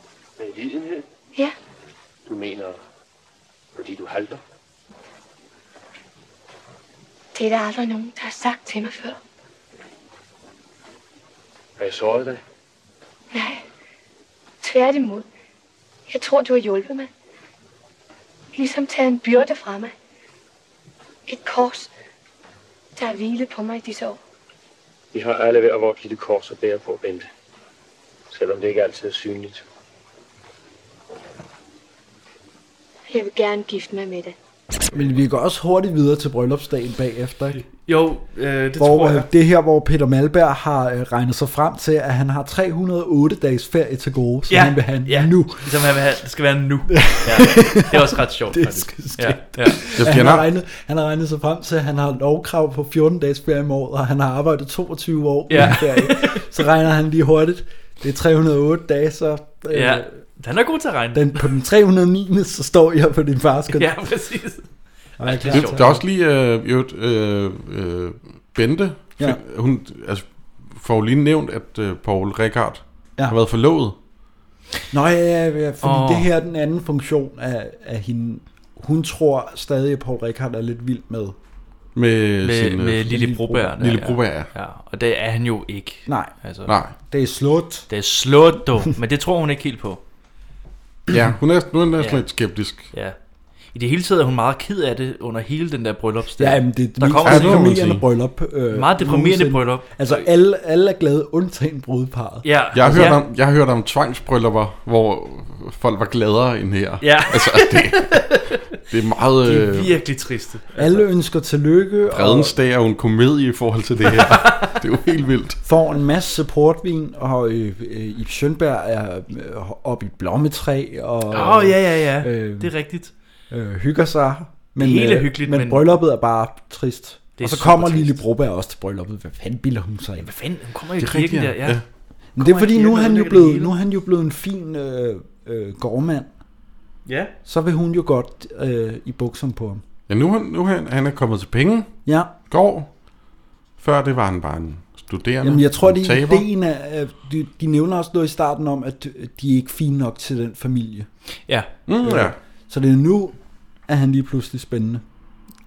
Med lidenhed, Ja, du mener, fordi du halter. det er der aldrig nogen, der har sagt til mig før. Har jeg såret dig? Nej, tværtimod. Jeg tror, du har hjulpet mig. Ligesom taget en byrde fra mig. Et kors, der har hvilet på mig i disse år. Vi har alle hver vores lille kors at bære på, Bente. Selvom det ikke altid er synligt. Jeg vil gerne gifte mig med dig. Men vi går også hurtigt videre til bryllupsdagen bagefter, ikke? Jo, øh, det hvor, tror øh, jeg. Det er her, hvor Peter Malberg har øh, regnet sig frem til, at han har 308 dages ferie til gode, som han vil have ja. nu. Ligesom han vil have, det skal være nu. Ja. Det er også ret sjovt, det er faktisk. skide Ja, skægt. ja. At han, fjender- har regnet, han har regnet sig frem til, at han har lovkrav på 14 dages ferie om året, og han har arbejdet 22 år Ja. uden ferie. Så regner han lige hurtigt. Det er 308 dage, så... øh, Ja, han er god til at regne. Den, på den 309. så står jeg på din fars kontor. Ja, præcis. Og jeg er klar Det, til at- der er også lige øh, i øvrigt, øh, øh, Bente. Ja. Ja. Hun altså, får jo lige nævnt, at øh, Paul Rikard Ja. ja. har været forlovet. Nå ja, ja, ja fordi oh. Åh. det her er den anden funktion af, af hende. Hun tror stadig, at Paul Rickard er lidt vild med Med, med, sin, øh, med Lille Broberg. der, Lille ja. Broberg, ja. ja. Og det er han jo ikke. Nej. Altså, Nej. Det er slut. Det er slut, dog. Men det tror hun ikke helt på. Ja, hun er, nu er hun næsten Ja. lidt skeptisk. Ja. I det hele taget er hun meget ked af det under hele den der bryllupsdag. Ja, men det er der det kommer mest sådan en- deprimerende bryllup. Øh, meget deprimerende nogensinde. bryllup. Altså, alle, alle er glade, undtagen brudeparret. Ja. Jeg har, Altså, hørt Ja. om, jeg har hørt om tvangsbryllupper, hvor folk var gladere end her. Ja. Altså, det, det er meget... De er øh, virkelig triste. Alle ønsker tillykke. Fredens dag er jo en komedie i forhold til det her. det er jo helt vildt. Får en masse portvin, og øh, øh, Ib Schønberg er øh, oppe i et blommetræ. Og, Åh, ja, ja, ja. Det er rigtigt. Øh, hygger sig. Men, Det hele er øh, hyggeligt, men, men- men brylluppet er bare trist. Det er Og så super kommer Lille Broberg også til brylluppet. Hvad fanden bilder hun sig ind? Hvad fanden? Hun kommer i Det er kirken rigtigt, ja. der, ja. Ja. Men det er Kommer i fordi, kirken, nu og er, han jo ødelægger det blevet, hele. nu er han jo blevet en fin øh, øh, gårdmand. Ja. Så vil hun jo godt øh, i bukserne på ham. Ja, nu, er han- nu er han, han er kommet til penge. Ja. Går. Før det var han bare en studerende. Jamen, jeg tror, en det er taber. ideen af, at de, de nævner også noget i starten om, at øh, de er ikke fine nok til den familie. Ja. Mm, ja. Så det er nu, at han lige pludselig spændende.